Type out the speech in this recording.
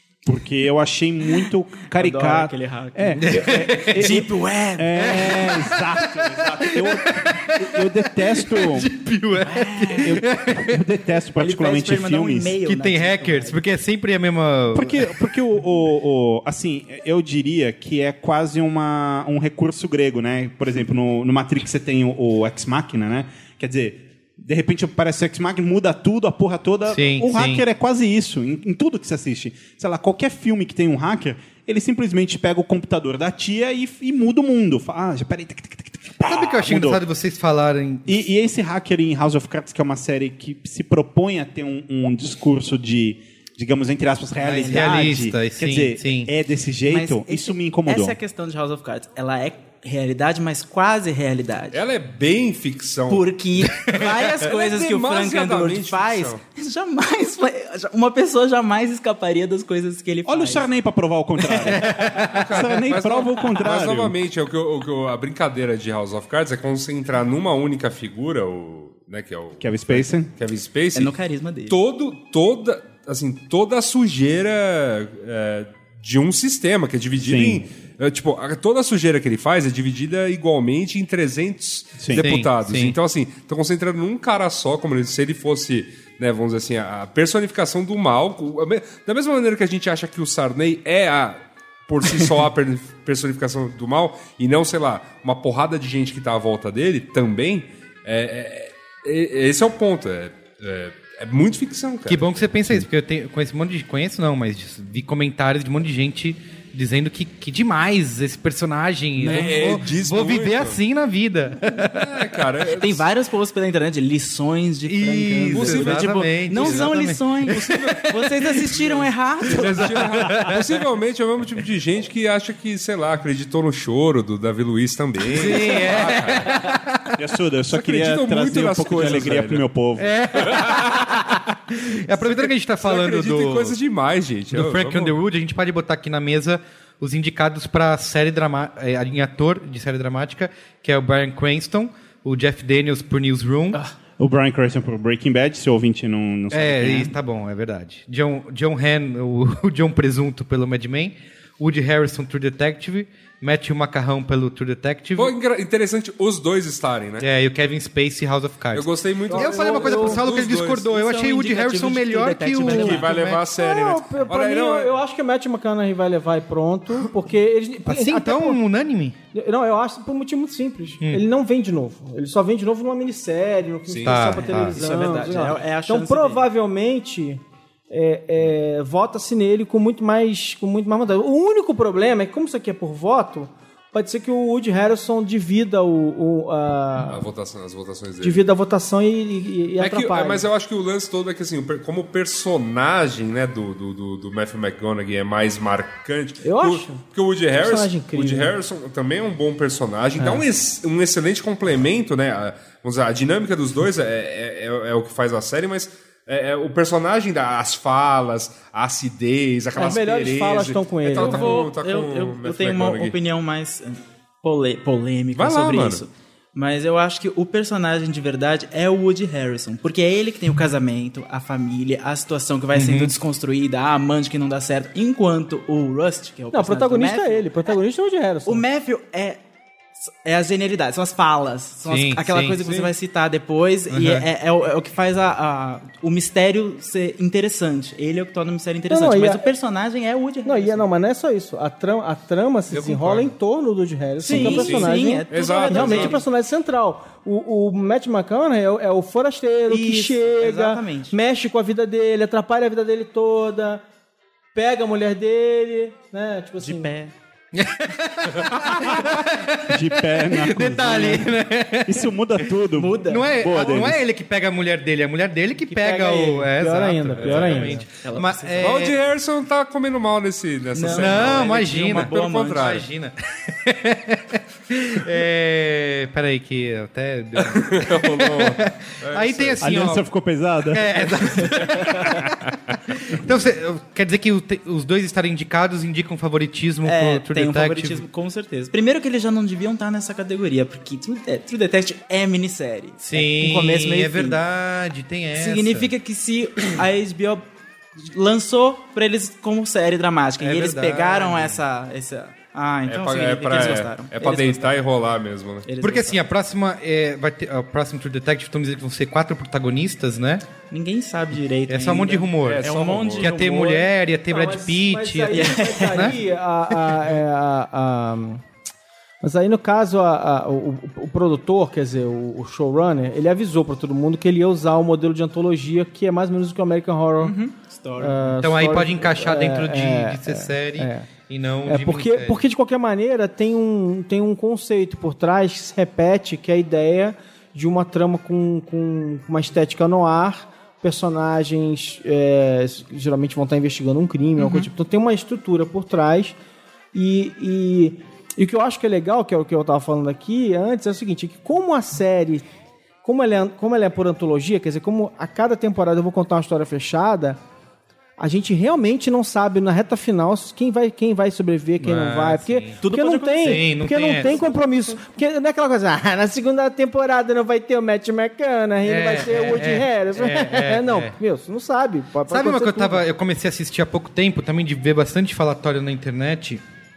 Porque eu achei muito caricato. Adoro aquele hacker. É, é, é, é, Deep Web! É, exato, exato. Eu, eu detesto. é, Eu, eu detesto Ele pede particularmente pra ele mandar um filmes. e-mail Que na tem Deep hackers, Web. porque é sempre a mesma... porque, porque o, o- o- Assim, eu diria que é quase uma, um recurso grego, né? Por exemplo, no, no Matrix você tem o, o Ex Machina, né? Quer dizer. De repente aparece o Ex Machina, muda tudo, a porra toda. Sim, o sim. hacker é quase isso, em, em tudo que você assiste. Sei lá, qualquer filme que tem um hacker, ele simplesmente pega o computador da tia e, e muda o mundo. Fala, ah, já peraí. tic, tic, tic, tic, pá, Sabe o que eu achei mudou. engraçado vocês falarem E, e esse hacker em House of Cards, que é uma série que se propõe a ter um, um discurso de, digamos, entre aspas, realidade. realista, quer sim, dizer, sim. é desse Mas jeito, esse- isso me incomodou. Essa é a questão de House of Cards. Ela é realidade, mas quase realidade. Ela é bem ficção. Porque várias Ela é coisas que o Frank demasiadamente Underwood faz, ficção. jamais vai- uma pessoa jamais escaparia das coisas que ele faz. Olha o Sarney pra provar o contrário. o Sarney Mas prova no- o contrário. Mas novamente, é o que eu- o que eu- a brincadeira de House of Cards é concentrar numa única figura, o, né, que é o Kevin Spacey. Kevin Spacey. É no carisma dele. todo, toda, assim, toda a sujeira é, de um sistema, que é dividido Sim. em. é, tipo, a- toda a sujeira que ele faz é dividida igualmente em 300 Sim. deputados. Sim, sim. Então, assim, estão concentrando num cara só, como ele- se ele fosse, né, vamos dizer assim, a a personificação do mal. o- a me- Da mesma maneira que a gente acha que o Sarney é a. Por si só a per- personificação do mal, e não, sei lá, uma porrada de gente que tá à volta dele também. é- é- é- esse é o ponto. É, é- é muito ficção, cara. Que bom que você pensa isso, porque eu tenho, conheço um monte de. Conheço não, mas vi comentários de um monte de gente dizendo que, que demais esse personagem. É, eu vou, diz vou muito. viver assim na vida. É, cara. eu- Tem vários posts pela internet, lições de Frank Isso, Anderson. É, exatamente, não são exatamente. lições. Vocês assistiram errado. Possivelmente é o mesmo tipo de gente que acha que, sei lá, acreditou no choro do Davi Luiz também. Sim, é. Yasuda, eu só Só queria acredito muito trazer um nas pouco coisas, de alegria velho. pro meu povo. Aproveitando que a gente tá falando acredita em do, coisas demais, gente. do Eu- Frank vamos- Underwood, a gente pode botar aqui na mesa os indicados pra série dramática, em ator de série dramática, que é o Brian Cranston, o Jeff Daniels por Newsroom. O Brian Cranston pro Breaking Bad, se o ouvinte não, não sabe É, quem e- tá bom, é verdade. John, John Han, o, o John Presunto pelo Mad Men, Woody Harrison, True Detective, Matthew Macarrão pelo True Detective, Pô, engra- interessante os dois estarem, né? é, e o Kevin Spacey, House of Cards. Eu gostei muito Eu falei uma coisa pro Saulo que ele dos dois. discordou. Eu Isso é um achei o Woody indicativo Harrison de que o melhor que Detective né, o... Que vai vai levar. levar a série, Não, né? pra, pra Olha aí, mim, não, eu, é- eu acho que o Matt McConaughey vai levar e pronto, porque eles... Assim, até então, por- unânime? Não, eu acho por um motivo muito simples. Ele não vem de novo. Ele só vem de novo numa minissérie, no filme Sim. especial Tá, pra tá. televisão. Isso é verdade, sei lá. é- é a então, chance provavelmente, é, é, vota-se nele com muito mais com muito mais vontade. O único problema é que, como isso aqui é por voto, pode ser que o Woody Harrison divida o, o- a, A votação- as votações dele. divida a votação e, e, e É que- atrapalhe. é, mas eu acho que o lance todo é que, assim, o per- como o personagem né, do, do, do, do Matthew McConaughey é mais marcante. Eu o- acho. Porque o Woody Personagem Harrison, incrível. É. Woody Harrison também é um bom personagem, dá um, ex- um excelente complemento, né? A, vamos dizer, a dinâmica dos dois é, é, é- é o que faz a série, mas. é- é o personagem dá as falas, a acidez, aquelas As É, melhores perezes. falas estão com ele. É, tá- Eu tá vou- com- tá eu, com o eu- eu Matthew tenho uma McConaughey. opinião mais eh, pole- polêmica Vai lá, sobre mano. isso. Mas eu acho que o personagem de verdade é o Woody Harrison. Porque é ele que tem o casamento, a família, a situação que vai Uhum. sendo desconstruída, a amante que não dá certo. Enquanto o Rust, que é Não, o o personagem do protagonista Matthew, é ele. O protagonista é o Woody Harrison. O Matthew é, é a genialidade, são as falas, são as- Sim, aquela sim, coisa que sim. você vai citar depois. E é, é- é o, é o que faz a, a- o mistério ser interessante. Ele é o que torna o mistério interessante. não, e mas a- o personagem é o Woody Não, e é- Harrelson. não, mas não é só isso. A, tram- a trama se Eu desenrola concordo. em torno do Woody Harrison, que é o Sim, sim, personagem. é tudo Exato, verdade. Realmente é o exato. personagem central. O, o Matt McConaughey é, o- é o forasteiro que Isso, chega, exatamente. mexe com a vida dele, atrapalha a vida dele toda, pega a mulher dele, né? Tipo assim. De pé. é. De pé na cozinha. Detalhe, né? Isso muda tudo. Muda. Não é, Boa, não Denis. é ele que pega a mulher dele, é a mulher dele que, pega, pega o... ele. É, Pior exato, ainda, pior ainda. exatamente. Ela Mas, precisa- é- O Woody Harrison tá comendo mal nesse, nessa Não, série. Não, Ele imagina. tinha uma boa pelo amante. contrário. Imagina. é, peraí, que até. deu uma- Aí tem A assim, aliança ó. ficou pesada? É, exato. então, você, quer dizer que o te- os dois estarem indicados indicam favoritismo É, pro True tem um Detective? favoritismo, com certeza. Primeiro que eles já não deviam estar nessa categoria, porque True, é, True Detective é minissérie. Sim, é, com começo, meio e é fim. verdade, tem essa. Significa que se a HBO lançou pra eles como série dramática É e eles verdade. pegaram essa, essa... Ah, É então pra, significa é que pra, eles é- gostaram. é pra Eles deitar e rolar mesmo, né? Eles Porque assim, gostaram. a próxima é, vai ter, o próximo True Detective, estão dizendo que vão ser quatro protagonistas, né? Ninguém sabe direito É só um monte de ainda. rumor. É, É só um monte de ia ter rumor. mulher, ia ter Ah, Brad mas- Pitt. né? Mas aí, ia ter- Né? mas aí a- a- é, a- a- mas aí, no caso, a- a- o, o- o produtor, quer dizer, o, o showrunner, ele avisou pra todo mundo que ele ia usar o modelo de antologia, que é mais ou menos o que o American Horror. Uhum. Story. ah, Então aí Story- pode encaixar é, dentro de, é, de ser é, série é. e não É de porque, minissérie. porque de qualquer maneira tem um, tem um conceito por trás que se repete, que é a ideia de uma trama com, com uma estética no ar, personagens é, geralmente vão estar investigando um crime, alguma coisa tipo. Então tem uma estrutura por trás e, e, e o que eu acho que é legal, que é o que eu estava falando aqui antes, é o seguinte, é que como a série, como ela, é, como ela é por antologia, quer dizer, como a cada temporada eu vou contar uma história fechada, a gente realmente não sabe na reta final quem vai, quem vai sobreviver, quem Ah, não vai. Porque, sim. Tudo porque pode não tem, acontecer, não porque tem não tem essa. compromisso. Porque não é aquela coisa, ah, na segunda temporada não vai ter o Matt McConaughey, É, não vai ter é, o Woody é, Harrison. é, é, não, é. meu, você não sabe. Pode, pode Sabe uma que eu acontecer tava. Eu comecei a assistir há pouco tempo, também de ver bastante falatório na Ah. internet.